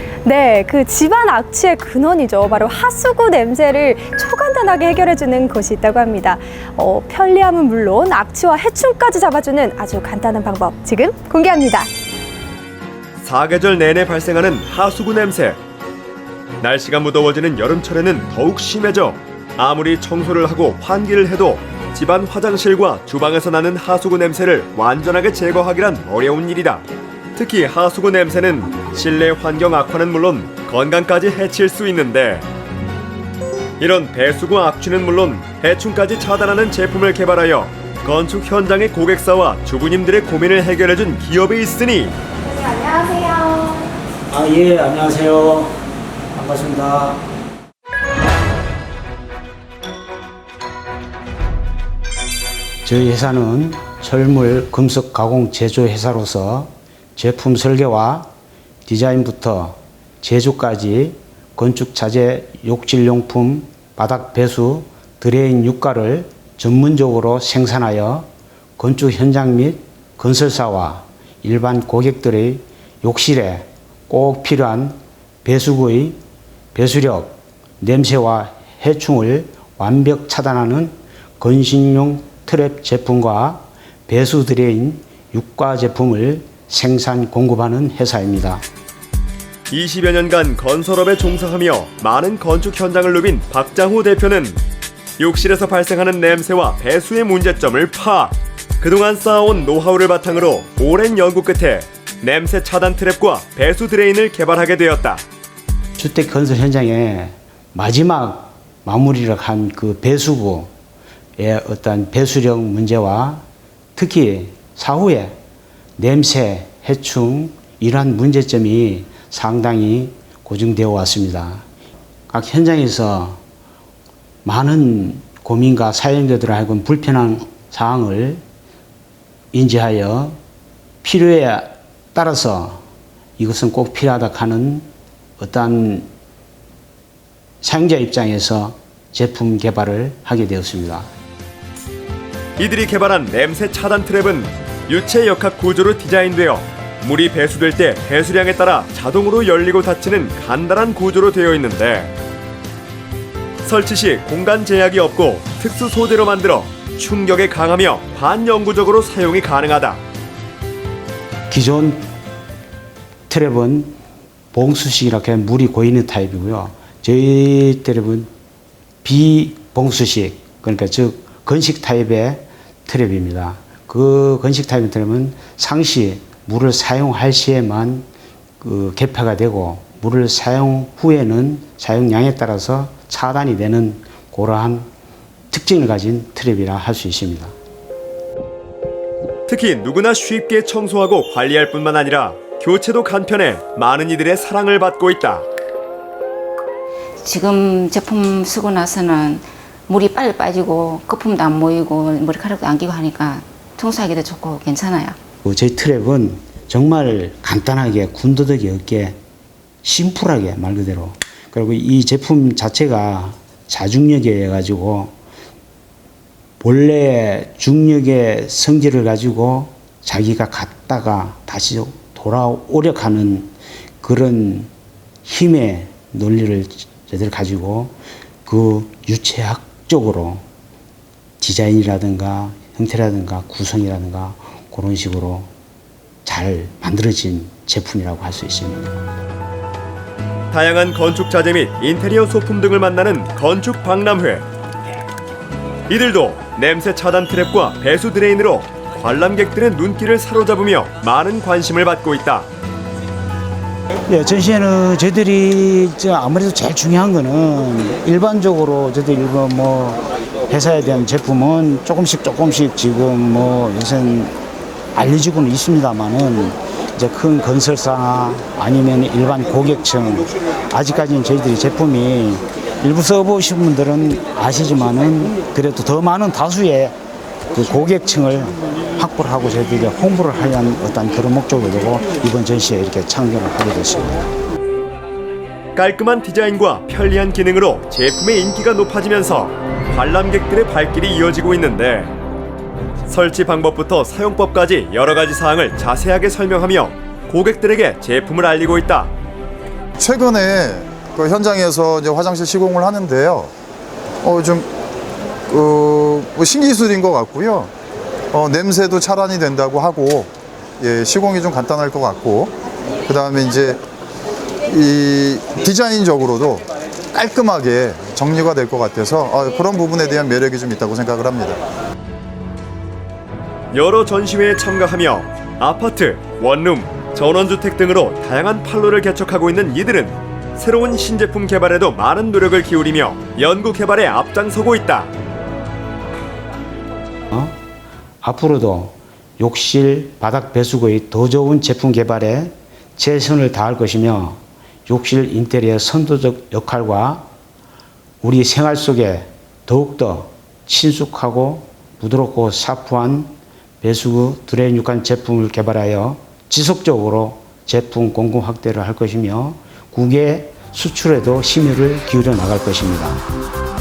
네, 그 집안 악취의 근원이죠. 바로 하수구 냄새를 초간단하게 해결해주는 것이 있다고 합니다. 어, 편리함은 물론 악취와 해충까지 잡아주는 아주 간단한 방법 지금 공개합니다. 사계절 내내 발생하는 하수구 냄새. 날씨가 무더워지는 여름철에는 더욱 심해져 아무리 청소를 하고 환기를 해도 집안 화장실과 주방에서 나는 하수구 냄새를 완전하게 제거하기란 어려운 일이다. 특히 하수구 냄새는 실내 환경 악화는 물론 건강까지 해칠 수 있는데 이런 배수구 악취는 물론 해충까지 차단하는 제품을 개발하여 건축 현장의 고객사와 주부님들의 고민을 해결해준 기업이 있으니 아, 예, 안녕하세요. 반갑습니다. 저희 회사는 철물 금속 가공 제조 회사로서 제품 설계와 디자인부터 제조까지 건축 자재 욕실용품 바닥 배수 드레인 육가를 전문적으로 생산하여 건축 현장 및 건설사와 일반 고객들의 욕실에 꼭 필요한 배수구의 배수력, 냄새와 해충을 완벽 차단하는 건식용 트랩 제품과 배수 드레인 육가 제품을 생산 공급하는 회사입니다. 20여 년간 건설업에 종사하며 많은 건축 현장을 누빈 박장호 대표는 욕실에서 발생하는 냄새와 배수의 문제점을 파악. 그동안 쌓아온 노하우를 바탕으로 오랜 연구 끝에 냄새 차단 트랩과 배수 드레인을 개발하게 되었다. 주택 건설 현장에 마지막 마무리를 한 그 배수구의 어떤 배수력 문제와 특히 사후에 냄새, 해충 이러한 문제점이 상당히 고증되어 왔습니다. 각 현장에서 많은 고민과 사용자들 하여금 불편한 사항을 인지하여 필요에 따라서 이것은 꼭 필요하다 하는 어떠한 사용자 입장에서 제품 개발을 하게 되었습니다. 이들이 개발한 냄새 차단 트랩은 유체 역학 구조로 디자인되어 물이 배수될 때 배수량에 따라 자동으로 열리고 닫히는 간단한 구조로 되어 있는데 설치 시 공간 제약이 없고 특수 소재로 만들어 충격에 강하며 반영구적으로 사용이 가능하다. 기존 트랩은 봉수식이라고 해 물이 고이는 타입이고요. 저희 트랩은 비봉수식 그러니까 즉 건식 타입의 트랩입니다. 그 건식 타입의 트랩은 상시 물을 사용할 시에만 그 개폐가 되고 물을 사용 후에는 사용량에 따라서 차단이 되는 그러한 특징을 가진 트랩이라 할 수 있습니다. 특히 누구나 쉽게 청소하고 관리할 뿐만 아니라 교체도 간편해 많은 이들의 사랑을 받고 있다. 지금 제품 쓰고 나서는 물이 빨리 빠지고 거품도 안 모이고 머리카락도 안 끼고 하니까 청소하기도 좋고 괜찮아요. 그 저희 트랩은 정말 간단하게 군더더기 없게 심플하게 말 그대로 그리고 이 제품 자체가 자중력에 가지고 본래 중력의 성질을 가지고 자기가 갔다가 다시 돌아오려 하는 그런 힘의 논리를 저들 가지고 그 유체학적으로 디자인이라든가 형태라든가 구성이라든가 그런 식으로 잘 만들어진 제품이라고 할 수 있습니다. 다양한 건축 자재 및 인테리어 소품 등을 만나는 건축 박람회. 이들도 냄새 차단 트랩과 배수 드레인으로 관람객들의 눈길을 사로잡으며 많은 관심을 받고 있다. 예, 전시회는 저희들이 저 아무래도 제일 중요한 거는 일반적으로 저희들 일본 뭐 회사에 대한 제품은 조금씩 조금씩 지금 뭐 요새는 알려지고는 있습니다만은 이제 큰 건설사나 아니면 일반 고객층 아직까지는 저희들이 제품이 일부 써보신 분들은 아시지만은 그래도 더 많은 다수의 그 고객층을 확보를 하고 저희들이 홍보를 하려는 어떤 그런 목적으로 이번 전시에 이렇게 참여를 하게 됐습니다. 깔끔한 디자인과 편리한 기능으로 제품의 인기가 높아지면서 관람객들의 발길이 이어지고 있는데 설치 방법부터 사용법까지 여러 가지 사항을 자세하게 설명하며 고객들에게 제품을 알리고 있다. 최근에 그 현장에서 이제 화장실 시공을 하는데요. 어, 좀, 그, 뭐 신기술인 것 같고요. 어, 냄새도 차단이 된다고 하고, 예, 시공이 좀 간단할 것 같고, 그 다음에 이제 이 디자인적으로도 깔끔하게 정리가 될 것 같아서 어, 그런 부분에 대한 매력이 좀 있다고 생각을 합니다. 여러 전시회에 참가하며 아파트, 원룸, 전원주택 등으로 다양한 판로를 개척하고 있는 이들은 새로운 신제품 개발에도 많은 노력을 기울이며 연구 개발에 앞장서고 있다. 어? 앞으로도 욕실 바닥 배수구의 더 좋은 제품 개발에 최선을 다할 것이며 욕실 인테리어 선도적 역할과 우리 생활 속에 더욱더 친숙하고 부드럽고 사포한 배수구 드레인 육한 제품을 개발하여 지속적으로 제품 공급 확대를 할 것이며 국외 수출에도 심혈을 기울여 나갈 것입니다.